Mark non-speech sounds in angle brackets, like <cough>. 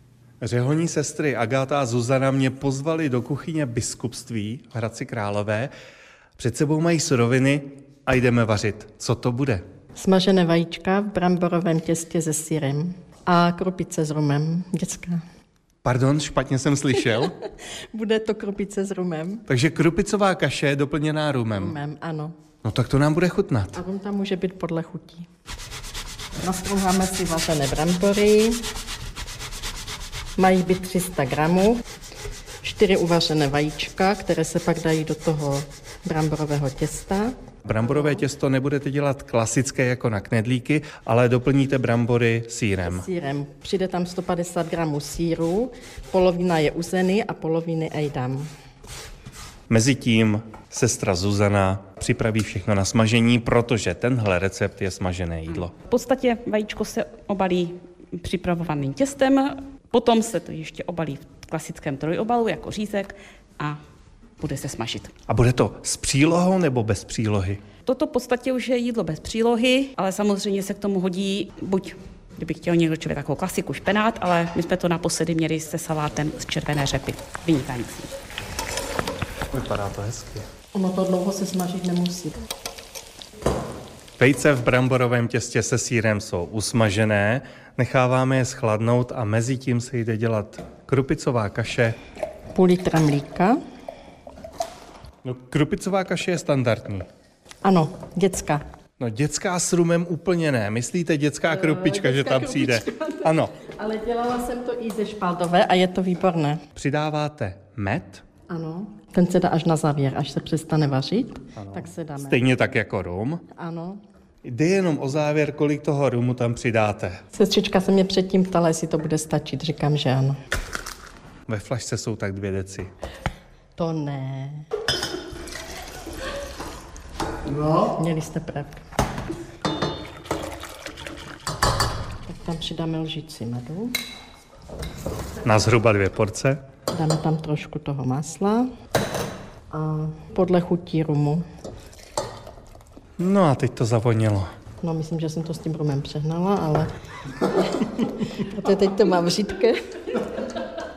Řehoní sestry Agáta a Zuzana mě pozvali do kuchyně biskupství v Hradci Králové. Před sebou mají suroviny a jdeme vařit. Co to bude? Smažené vajíčka v bramborovém těstě se syrem a krupice s rumem, dětská. Pardon, špatně jsem slyšel. Bude to krupice s rumem. Takže krupicová kaše doplněná rumem. Rumem, ano. No tak to nám bude chutnat. A rum tam může být podle chutí. Nastrouháme si vařené brambory. Mají být 300 gramů. Čtyři uvařené vajíčka, které se pak dají do toho bramborového těsta. Bramborové těsto nebudete dělat klasické jako na knedlíky, ale doplníte brambory sírem. Sýrem. Přijde tam 150 gramů síru, polovina je uzeny a poloviny ejdam. Mezitím sestra Zuzana připraví všechno na smažení, protože tenhle recept je smažené jídlo. V podstatě vajíčko se obalí připravovaným těstem, potom se to ještě obalí v klasickém trojobalu jako řízek a bude se smažit. A bude to s přílohou nebo bez přílohy? Toto v podstatě už je jídlo bez přílohy, ale samozřejmě se k tomu hodí buď kdyby chtěl někdo člověk takovou klasiku špenát, ale my jsme to naposledy měli se salátem z červené řepy. Vynikající. Vypadá to hezky. Ono to dlouho se smažit nemusí. Vejce v bramborovém těstě se sírem jsou usmažené, necháváme je schladnout a mezi tím se jde dělat krupicová kaše. Půl litra mlíka. No, krupicová kaše je standardní. Ano, dětská. No, dětská s rumem úplně ne. Myslíte dětská krupička, že Eh, dětská tam přijde? krupička. Ano. Ale dělala jsem to i ze špaldové a je to výborné. Přidáváte med, Ano. Ten se dá až na závěr, až se přestane vařit, ano. tak se dáme. stejně tak jako rum. Ano. Jde jenom o závěr, kolik toho rumu tam přidáte. Sestřička se mě předtím ptala, jestli to bude stačit. Říkám, že ano. Ve flašce jsou tak dvě deci. To ne. No. Měli jste pravdu. Tak tam přidáme lžici medu. Na zhruba dvě porce. Dáme tam trošku toho másla a podle chutí rumu. No a teď to zavonilo. No, myslím, že jsem to s tím rumem přehnala, ale... <laughs> Protože teď to mám řídké.